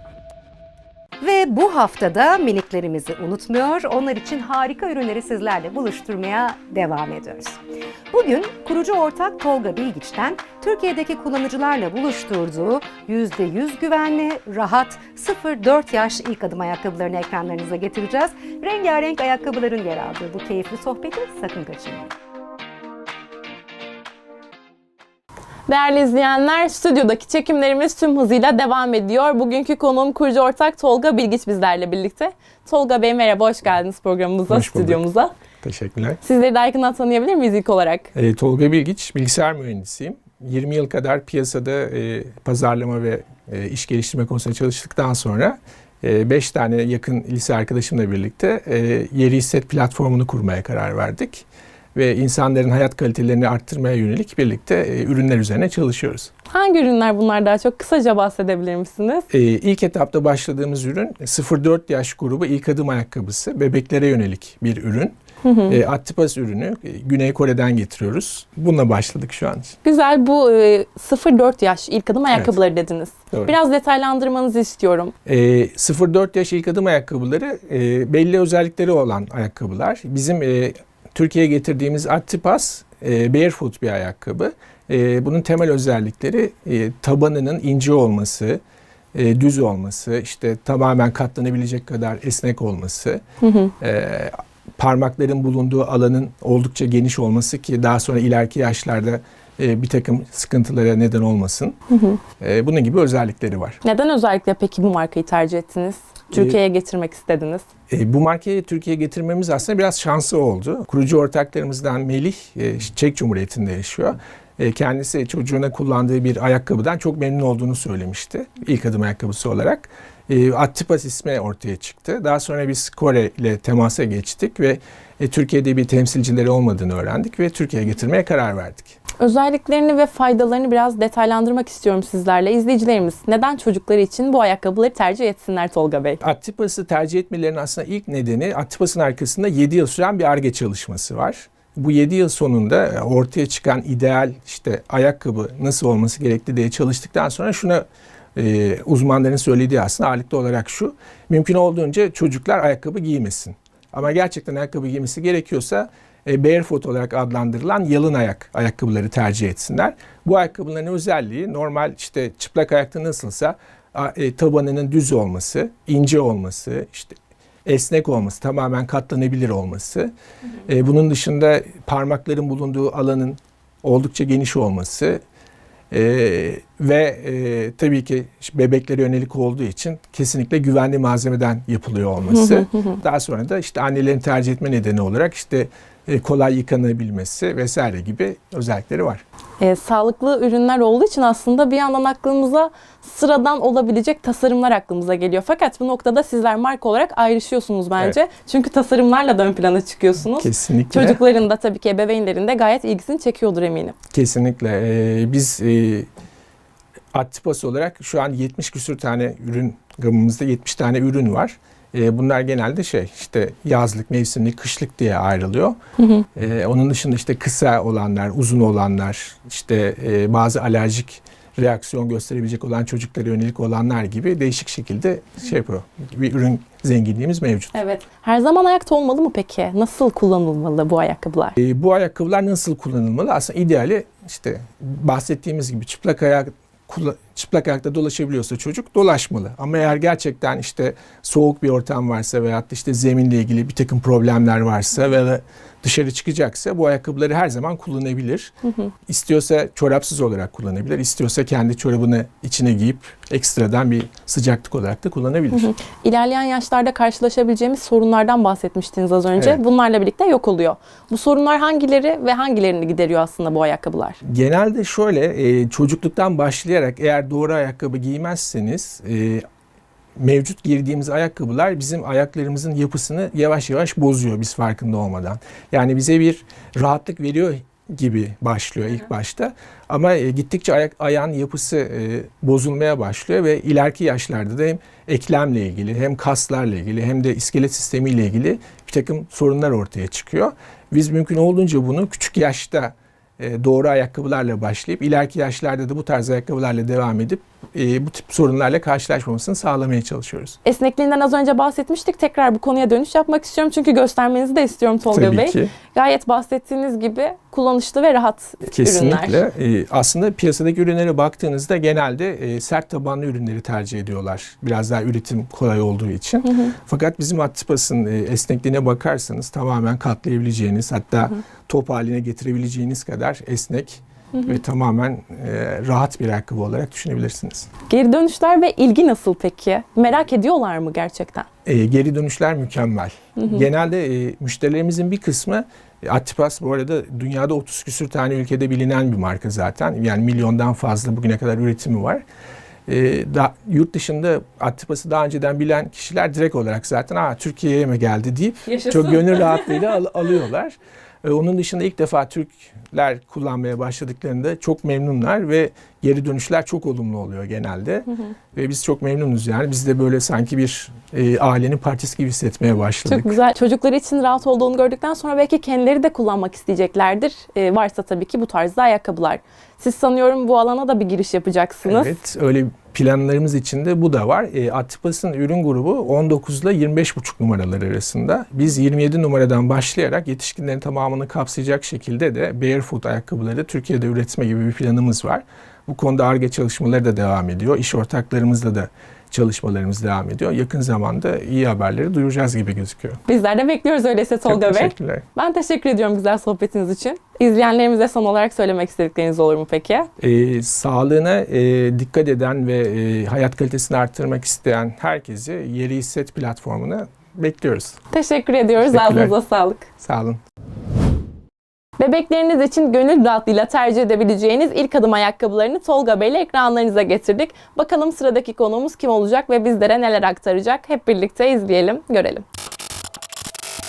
Ve bu haftada miniklerimizi unutmuyor, onlar için harika ürünleri sizlerle buluşturmaya devam ediyoruz. Bugün kurucu ortak Tolga Bilgiç'ten Türkiye'deki kullanıcılarla buluşturduğu %100 güvenli, rahat 0-4 yaş ilk adım ayakkabılarını ekranlarınıza getireceğiz. Rengarenk ayakkabıların yer aldığı bu keyifli sohbeti sakın kaçırmayın. Değerli izleyenler, stüdyodaki çekimlerimiz tüm hızıyla devam ediyor. Bugünkü konuğum kurucu ortak Tolga Bilgiç bizlerle birlikte. Tolga Bey merhaba, hoş geldiniz programımıza, Hoş bulduk. stüdyomuza. Teşekkürler. Sizleri de yakından tanıyabilir miyiz ilk olarak? E, Tolga Bilgiç, bilgisayar mühendisiyim. 20 yıl kadar piyasada e, pazarlama ve e, iş geliştirme konusunda çalıştıktan sonra 5 tane yakın lise arkadaşımla birlikte e, Yeri Hisset platformunu kurmaya karar verdik. Ve insanların hayat kalitelerini arttırmaya yönelik birlikte e, ürünler üzerine çalışıyoruz. Hangi ürünler bunlar daha çok? Kısaca bahsedebilir misiniz? E, ilk etapta başladığımız ürün 0-4 yaş grubu ilk adım ayakkabısı. Bebeklere yönelik bir ürün. E, Attipas ürünü e, Güney Kore'den getiriyoruz. Bununla başladık şu an. Güzel bu e, 0-4 yaş ilk adım ayakkabıları dediniz. Doğru. Biraz detaylandırmanızı istiyorum. E, 0-4 yaş ilk adım ayakkabıları e, belli özellikleri olan ayakkabılar. Bizim e, Türkiye'ye getirdiğimiz Attipas e, barefoot bir ayakkabı. E, bunun temel özellikleri e, tabanının ince olması, e, düz olması, işte tamamen katlanabilecek kadar esnek olması, e, parmakların bulunduğu alanın oldukça geniş olması ki daha sonra ileriki yaşlarda e, bir takım sıkıntılara neden olmasın. E, bunun gibi özellikleri var. Neden özellikle peki bu markayı tercih ettiniz? Türkiye'ye getirmek istediniz. E, bu markayı Türkiye'ye getirmemiz aslında biraz şansı oldu. Kurucu ortaklarımızdan Melih e, Çek Cumhuriyeti'nde yaşıyor. E, kendisi çocuğuna kullandığı bir ayakkabıdan çok memnun olduğunu söylemişti. İlk adım ayakkabısı olarak. E, Attipas ismi ortaya çıktı. Daha sonra biz Kore ile temasa geçtik ve e, Türkiye'de bir temsilcileri olmadığını öğrendik ve Türkiye'ye getirmeye karar verdik. Özelliklerini ve faydalarını biraz detaylandırmak istiyorum sizlerle. İzleyicilerimiz neden çocukları için bu ayakkabıları tercih etsinler Tolga Bey? Attipas'ı tercih etmelerinin aslında ilk nedeni Attipas'ın arkasında 7 yıl süren bir ARGE çalışması var. Bu 7 yıl sonunda ortaya çıkan ideal işte ayakkabı nasıl olması gerekli diye çalıştıktan sonra şuna e, uzmanların söylediği aslında ağırlıklı olarak şu. Mümkün olduğunca çocuklar ayakkabı giymesin. Ama gerçekten ayakkabı giymesi gerekiyorsa e, barefoot olarak adlandırılan yalın ayak ayakkabıları tercih etsinler. Bu ayakkabıların özelliği normal işte çıplak ayakta nasılsa e, tabanının düz olması, ince olması, işte esnek olması, tamamen katlanabilir olması. E, bunun dışında parmakların bulunduğu alanın oldukça geniş olması e, ve e, tabii ki bebeklere yönelik olduğu için kesinlikle güvenli malzemeden yapılıyor olması. Daha sonra da işte annelerin tercih etme nedeni olarak işte kolay yıkanabilmesi vesaire gibi özellikleri var. e, sağlıklı ürünler olduğu için aslında bir yandan aklımıza sıradan olabilecek tasarımlar aklımıza geliyor. Fakat bu noktada sizler marka olarak ayrışıyorsunuz bence. Çünkü tasarımlarla da ön plana çıkıyorsunuz. Kesinlikle. Çocukların da tabii ki ebeveynlerin de gayet ilgisini çekiyordur eminim. Kesinlikle. Ee, biz e, Attipas olarak şu an 70 küsür tane ürün gamımızda 70 tane ürün var. Ee, bunlar genelde şey işte yazlık, mevsimlik, kışlık diye ayrılıyor. Ee, onun dışında işte kısa olanlar, uzun olanlar, işte e, bazı alerjik reaksiyon gösterebilecek olan çocuklara yönelik olanlar gibi değişik şekilde şey yapıyor. Bir ürün zenginliğimiz mevcut. Evet. Her zaman ayakta olmalı mı peki? Nasıl kullanılmalı bu ayakkabılar? E, bu ayakkabılar nasıl kullanılmalı? Aslında ideali işte bahsettiğimiz gibi çıplak ayak kulla- çıplak ayakta dolaşabiliyorsa çocuk dolaşmalı. Ama eğer gerçekten işte soğuk bir ortam varsa veyahut işte zeminle ilgili bir takım problemler varsa veya dışarı çıkacaksa bu ayakkabıları her zaman kullanabilir. İstiyorsa çorapsız olarak kullanabilir. İstiyorsa kendi çorabını içine giyip ekstradan bir sıcaklık olarak da kullanabilir. İlerleyen yaşlarda karşılaşabileceğimiz sorunlardan bahsetmiştiniz az önce. Evet. Bunlarla birlikte yok oluyor. Bu sorunlar hangileri ve hangilerini gideriyor aslında bu ayakkabılar? Genelde şöyle e, çocukluktan başlayarak eğer doğru ayakkabı giymezseniz e, mevcut girdiğimiz ayakkabılar bizim ayaklarımızın yapısını yavaş yavaş bozuyor biz farkında olmadan. Yani bize bir rahatlık veriyor gibi başlıyor ilk başta. Ama e, gittikçe ayak, ayağın yapısı e, bozulmaya başlıyor ve ileriki yaşlarda da hem eklemle ilgili hem kaslarla ilgili hem de iskelet sistemiyle ilgili bir takım sorunlar ortaya çıkıyor. Biz mümkün olduğunca bunu küçük yaşta doğru ayakkabılarla başlayıp ileriki yaşlarda da bu tarz ayakkabılarla devam edip e, bu tip sorunlarla karşılaşmamasını sağlamaya çalışıyoruz. Esnekliğinden az önce bahsetmiştik. Tekrar bu konuya dönüş yapmak istiyorum. Çünkü göstermenizi de istiyorum Tolga Tabii Bey. ki. Gayet bahsettiğiniz gibi kullanışlı ve rahat ürünler. Kesinlikle. Ee, aslında piyasadaki ürünlere baktığınızda genelde e, sert tabanlı ürünleri tercih ediyorlar. Biraz daha üretim kolay olduğu için. Fakat bizim Attipas'ın e, esnekliğine bakarsanız tamamen katlayabileceğiniz hatta top haline getirebileceğiniz kadar esnek ve tamamen e, rahat bir ayakkabı olarak düşünebilirsiniz. Geri dönüşler ve ilgi nasıl peki? Merak ediyorlar mı gerçekten? E, geri dönüşler mükemmel. Genelde e, müşterilerimizin bir kısmı e, Attipas bu arada dünyada 30 küsür tane ülkede bilinen bir marka zaten. Yani milyondan fazla bugüne kadar üretimi var. E, da, yurt dışında Attipas'ı daha önceden bilen kişiler direkt olarak zaten Aa, Türkiye'ye mi geldi deyip Yaşasın. çok gönül rahatlığıyla al- alıyorlar. E, onun dışında ilk defa Türkler kullanmaya başladıklarında çok memnunlar ve geri dönüşler çok olumlu oluyor genelde. Ve biz çok memnunuz yani. Biz de böyle sanki bir e, ailenin parçası gibi hissetmeye başladık. Çok güzel. Çocukları için rahat olduğunu gördükten sonra belki kendileri de kullanmak isteyeceklerdir. Ee, varsa tabii ki bu tarzda ayakkabılar. Siz sanıyorum bu alana da bir giriş yapacaksınız. Evet, öyle planlarımız içinde bu da var. E, Atipas'ın ürün grubu 19 ile 25,5 numaralar arasında. Biz 27 numaradan başlayarak yetişkinlerin tamamını kapsayacak şekilde de barefoot ayakkabıları Türkiye'de üretme gibi bir planımız var. Bu konuda ARGE çalışmaları da devam ediyor. İş ortaklarımızla da çalışmalarımız devam ediyor. Yakın zamanda iyi haberleri duyuracağız gibi gözüküyor. Bizler de bekliyoruz öyleyse Çok Tolga Bey. teşekkürler. Ben teşekkür ediyorum güzel sohbetiniz için. İzleyenlerimize son olarak söylemek istedikleriniz olur mu peki? e, sağlığına e, dikkat eden ve e, hayat kalitesini arttırmak isteyen herkesi Yeri Hisset platformuna bekliyoruz. Teşekkür ediyoruz. Teşekkürler. Ağzınıza sağlık. Sağ olun. Bebekleriniz için gönül rahatlığıyla tercih edebileceğiniz ilk adım ayakkabılarını Tolga Bey ile ekranlarınıza getirdik. Bakalım sıradaki konuğumuz kim olacak ve bizlere neler aktaracak? Hep birlikte izleyelim, görelim.